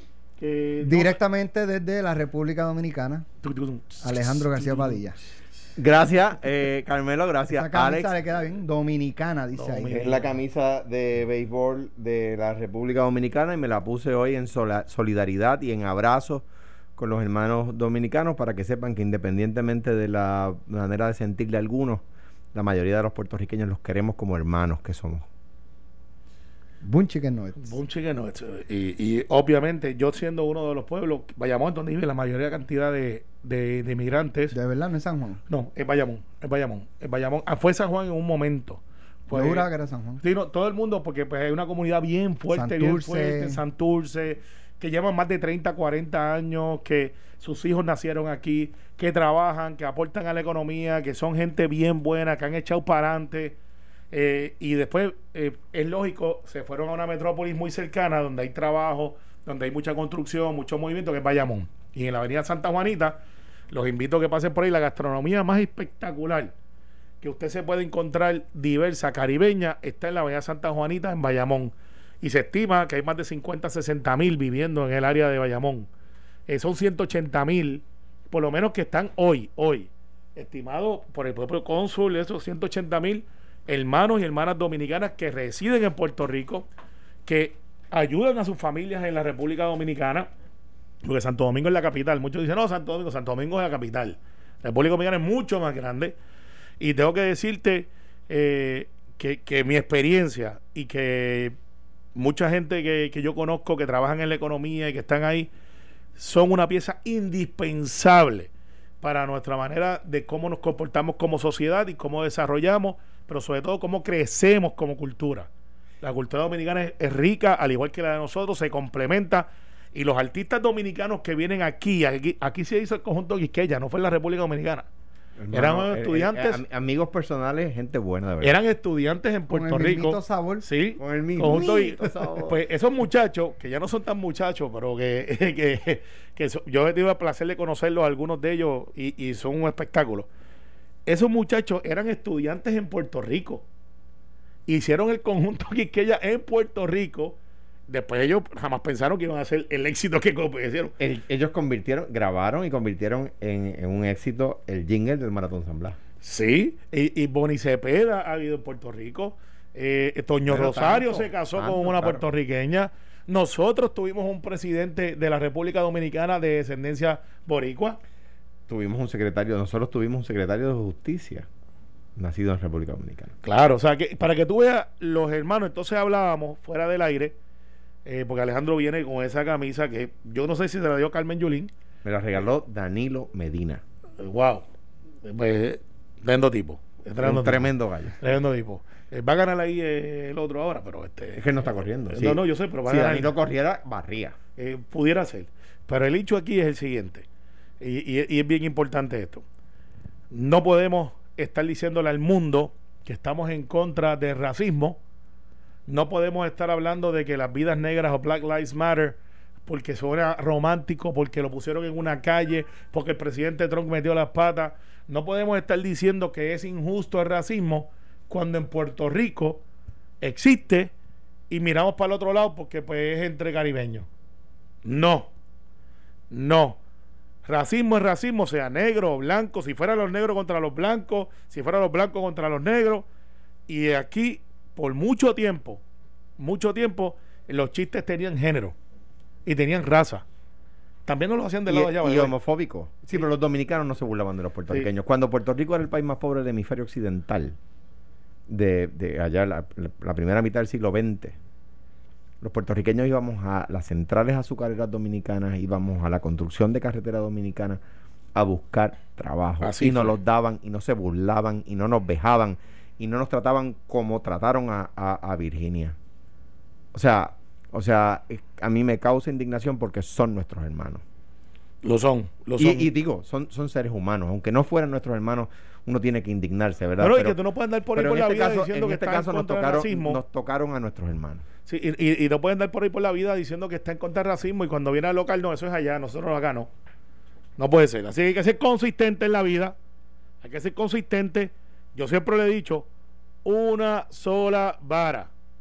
Que no- Directamente desde la República Dominicana, Alejandro García Padilla. Gracias, eh, Carmelo, gracias, Esa camisa Alex. le queda bien. Dominicana, dice ahí. Es la camisa de béisbol de la República Dominicana y me la puse hoy en sola- solidaridad y en abrazo con los hermanos dominicanos para que sepan que independientemente de la manera de sentirle a algunos, la mayoría de los puertorriqueños los queremos como hermanos que somos. Boom Chicken Nuggets. Un chicken nuggets. Y, y obviamente, yo siendo uno de los pueblos, Bayamón, donde vive la mayoría cantidad de, de, de inmigrantes. De verdad, no es San Juan. No, es Bayamón, es Bayamón, es Bayamón. Ah, fue San Juan en un momento. Yo juraba que era San Juan. Sí, no, todo el mundo, porque pues, hay una comunidad bien fuerte, bien fuerte, Santurce, que llevan más de 30, 40 años, que sus hijos nacieron aquí, que trabajan, que aportan a la economía, que son gente bien buena, que han echado para adelante. Eh, y después, eh, es lógico, se fueron a una metrópolis muy cercana, donde hay trabajo, donde hay mucha construcción, mucho movimiento, que es Bayamón. Y en la avenida Santa Juanita, los invito a que pasen por ahí, la gastronomía más espectacular que usted se puede encontrar diversa caribeña está en la Avenida Santa Juanita en Bayamón. Y se estima que hay más de 50 60 mil viviendo en el área de Bayamón. Eh, son 180 mil por lo menos que están hoy hoy estimado por el propio cónsul esos 180 mil hermanos y hermanas dominicanas que residen en Puerto Rico que ayudan a sus familias en la República Dominicana porque Santo Domingo es la capital. Muchos dicen, no, Santo Domingo, Santo Domingo es la capital. La República Dominicana es mucho más grande. Y tengo que decirte eh, que, que mi experiencia y que mucha gente que, que yo conozco que trabajan en la economía y que están ahí son una pieza indispensable para nuestra manera de cómo nos comportamos como sociedad y cómo desarrollamos, pero sobre todo cómo crecemos como cultura. La cultura dominicana es, es rica, al igual que la de nosotros, se complementa. Y los artistas dominicanos que vienen aquí, aquí, aquí se hizo el conjunto Quisqueya, no fue en la República Dominicana. Eran Hermano, eh, estudiantes. eh, am- amigos personales, gente buena, de verdad. Eran estudiantes en Con Puerto el Rico. sabor. Sí, Con el mismo conjunto y- sabor. pues esos muchachos, que ya no son tan muchachos, pero que, que, que so- yo he tenido el placer de conocerlos, algunos de ellos, y, y son un espectáculo. Esos muchachos eran estudiantes en Puerto Rico. Hicieron el conjunto Quisqueya en Puerto Rico. Después ellos jamás pensaron que iban a hacer el éxito que hicieron. El- ellos convirtieron, grabaron y convirtieron en, en un éxito el jingle del Maratón San Blas. Sí, y, y Boni Cepeda ha habido en Puerto Rico. Eh, Toño Pero Rosario tanto, se casó tanto, con una claro. puertorriqueña. Nosotros tuvimos un presidente de la República Dominicana de descendencia boricua. Tuvimos un secretario, nosotros tuvimos un secretario de justicia nacido en República Dominicana. Claro, o sea, que para que tú veas los hermanos, entonces hablábamos fuera del aire, eh, porque Alejandro viene con esa camisa que yo no sé si se la dio Carmen Yulín. Me la regaló Danilo Medina. Eh, wow, pues, tremendo tipo. Tremendo un tipo. tremendo gallo. Tremendo tipo. Eh, va a ganar ahí eh, el otro ahora, pero este. Es que no está corriendo. No, Sí. no, yo sé, pero va a si ganar. Danilo corriera, barría. Eh, pudiera ser. Pero el hecho aquí es el siguiente, y, y- y es bien importante esto. No podemos estar diciéndole al mundo que estamos en contra del racismo. No podemos estar hablando de que las vidas negras o Black Lives Matter porque suena romántico, porque lo pusieron en una calle, porque el presidente Trump metió las patas. No podemos estar diciendo que es injusto el racismo cuando en Puerto Rico existe y miramos para el otro lado porque pues es entre caribeños. No, no. Racismo es racismo, sea negro o blanco, si fueran los negros contra los blancos, si fueran los blancos contra los negros. Y aquí, por mucho tiempo, mucho tiempo, los chistes tenían género y tenían raza. También no lo hacían del Y, lado de allá. y ¿verdad? homofóbico. Sí, pero los dominicanos no se burlaban de los puertorriqueños. Cuando Puerto Rico era el país más pobre del hemisferio occidental, de, de allá, la- la primera mitad del siglo XX, los puertorriqueños íbamos a las centrales azucareras dominicanas, íbamos a la construcción de carretera dominicana a buscar trabajo. Así y nos los daban y no se burlaban y no nos vejaban y no nos trataban como trataron a, a- a Virginia. O sea, o sea, a mí me causa indignación porque son nuestros hermanos. Lo son, lo son. y digo, son, son seres humanos. Aunque no fueran nuestros hermanos, uno tiene que indignarse, ¿verdad? Pero, y que tú no puedes andar por ahí pero por la este vida caso, diciendo en que este caso nos tocaron, nos tocaron a nuestros hermanos. Sí, y, no pueden andar por ahí por la vida diciendo que está en contra del racismo y cuando viene al local, no, eso es allá, nosotros acá no. No puede ser. Así que hay que ser consistente en la vida. Hay que ser consistente. Yo siempre le he dicho, una sola vara.